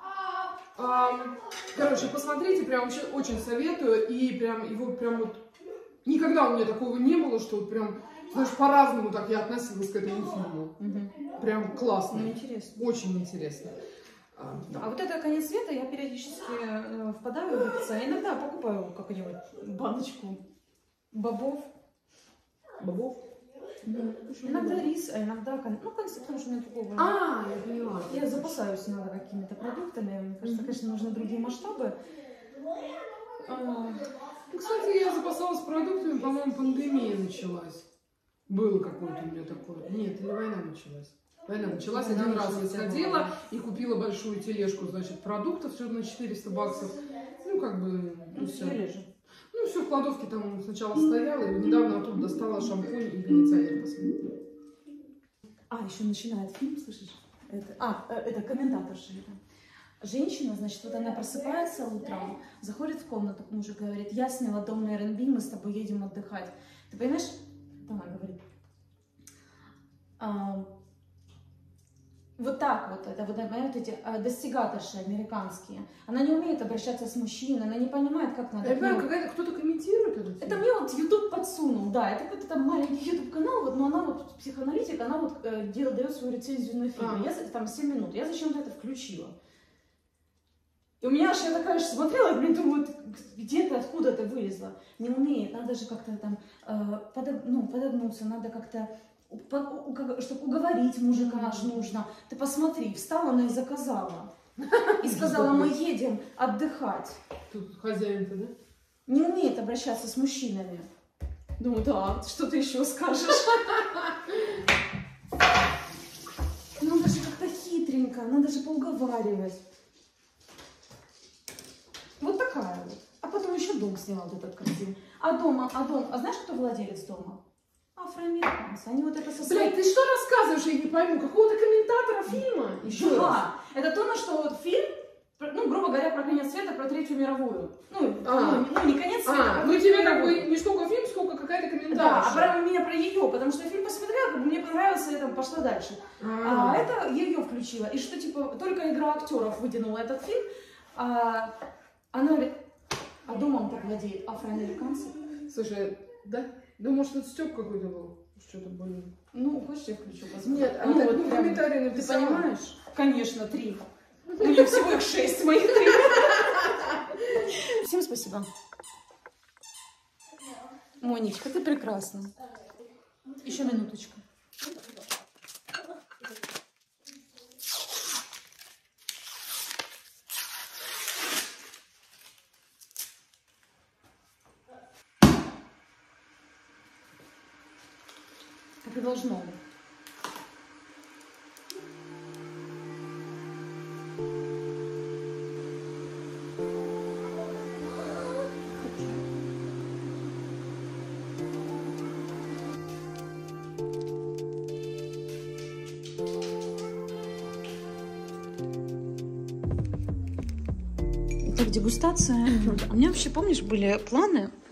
А, короче, посмотрите, прям вообще очень советую. И прям его прям вот никогда у меня такого не было, что вот прям, знаешь, по-разному так я относилась к этому фильму. Прям Ну, классно. интересно. Очень интересно. А, да. А вот это конец света я периодически э, впадаю в это. Иногда покупаю какую-нибудь баночку бобов. Бобов? Иногда рис, а иногда кон... ну, конец, потому что у меня другого. А, я поняла. Я запасаюсь иногда какими-то продуктами. Мне кажется, Мгм. конечно, нужны другие масштабы. А, Ну, Кстати, я запасалась продуктами, по-моему, пандемия началась. Было какое-то у меня такое. Нет, или война началась. Война началась. Один раз я сходила и купила большую тележку, значит, продуктов, все на 400 баксов. Ну, как бы, ну, все. же. Ну, все в кладовке там сначала стояло, и недавно оттуда достала шампунь и кондиционер. А, еще начинает фильм, слышишь? Это, а, э, это комментаторша. это. Женщина, значит, вот она просыпается утром, заходит в комнату к мужу, говорит, я сняла дом на РНБ, мы с тобой едем отдыхать. Ты понимаешь, она говорит, а, вот так вот, это вот, понимаете, эти а, достигаторши американские, она не умеет обращаться с мужчиной, она не понимает, как надо. Я понимаю, ну, какая-то кто-то комментирует это фильм? мне вот YouTube подсунул, да, это какой-то там маленький YouTube канал, вот, но она вот психоаналитик, она вот э, дел- дает свою рецензию на фильм. А. Я там 7 минут, я зачем-то это включила. И у меня аж я такая же смотрела, блин, думаю, вылезла? Не умеет, надо же как-то там э, подоб- ну, подогнуться, надо как-то чтобы уговорить мужика аж нужно. Ты посмотри, встала она и заказала. И сказала, мы едем отдыхать Тут хозяин-то, да? не умеет обращаться с мужчинами. Думаю, да, что ты еще скажешь? Надо же как-то хитренько, надо же поуговаривать. Вот такая вот. А потом еще дом вот этот красивый. А дома, а дом, а знаешь, кто владелец дома? Афроамериканцы. Они вот это со своей... Блядь, ты что рассказываешь, я не пойму, какого-то комментатора фильма? Еще раз. Да, это то, на что вот фильм, ну, грубо говоря, про конец света, про Третью мировую. Ну, А. ну, не- ну, не конец света, А, про ну тебе как бы не столько фильм, сколько какая-то Да, комментария. а про меня про ее, потому что я фильм посмотрела, как бы мне понравился, я там пошла дальше. А это я ее включила. И что, типа, только игра актеров вытянула этот фильм, а она говорит, а домом так владеет афроамериканцы. Слушай, да? Да может это Степ какой-то был? Что-то более... Ну, хочешь, я включу, посмотрю? Нет, а ну, вот ну, прям, комментарий ты написала. понимаешь? Конечно, три. У нее всего их шесть, моих три. Всем спасибо. Монечка, ты прекрасна. Еще минуточку. Должно. Итак, дегустация. А у меня вообще, помнишь, были планы